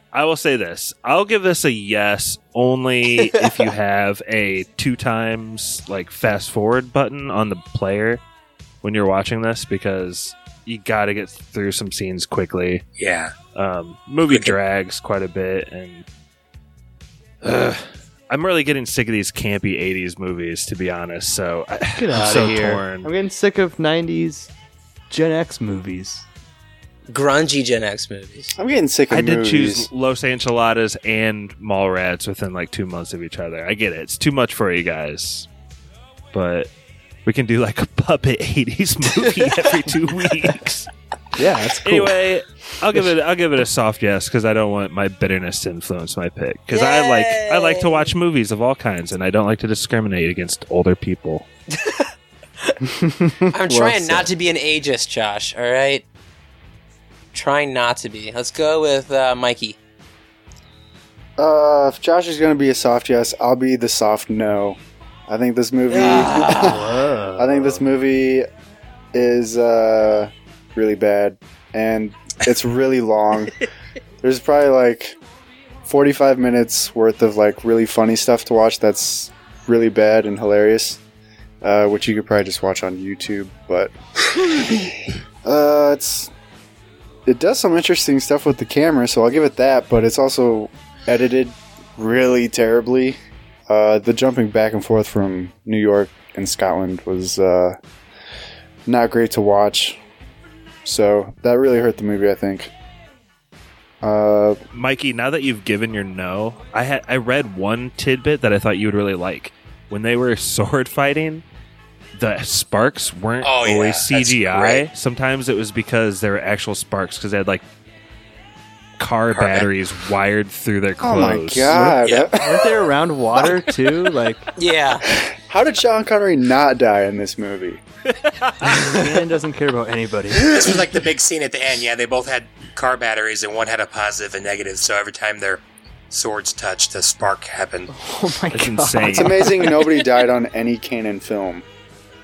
I will say this. I'll give this a yes only if you have a two times like fast forward button on the player when you're watching this because you got to get through some scenes quickly. Yeah. Um, movie Okay. drags quite a bit, and Ugh. I'm really getting sick of these campy '80s movies, to be honest. So I, Get I'm out so of here. torn. I'm getting sick of '90s Gen X movies. Grungy Gen X movies. I'm getting sick of I did movies. choose Los Enchiladas and Mallrats within like two months of each other. I get it; it's too much for you guys, but we can do like a puppet '80s movie every two weeks. Yeah, that's cool. Anyway, I'll give it I'll give it a soft yes because I don't want my bitterness to influence my pick because I like I like to watch movies of all kinds and I don't like to discriminate against older people. I'm trying not to be an ageist, Josh. All right. Trying not to be. Let's go with uh, Mikey. Uh, if Josh is going to be a soft yes, I'll be the soft no. I think this movie. I think this movie is uh, really bad, and it's really long. There's probably like 45 minutes worth of like really funny stuff to watch that's really bad and hilarious, uh, which you could probably just watch on YouTube. But uh, it's it does some interesting stuff with the camera, so I'll give it that. But it's also edited really terribly. Uh, the jumping back and forth from New York and Scotland was uh, not great to watch. So that really hurt the movie, I think. Uh, Mikey, now that you've given your no, I had I read one tidbit that I thought you would really like. When they were sword fighting, the sparks weren't Oh, yeah, always that's CGI. great. Sometimes it was because there were actual sparks because they had like car Car bat- batteries wired through their oh clothes. my god! Weren't they around water too? Like Yeah. How did Sean Connery not die in this movie? man doesn't care about anybody. Oh this was like the big scene at the end. Yeah, they both had car batteries, and one had a positive and negative. So every time their swords touched, a spark happened. Oh my That's god! insane. It's amazing nobody died on any canon film.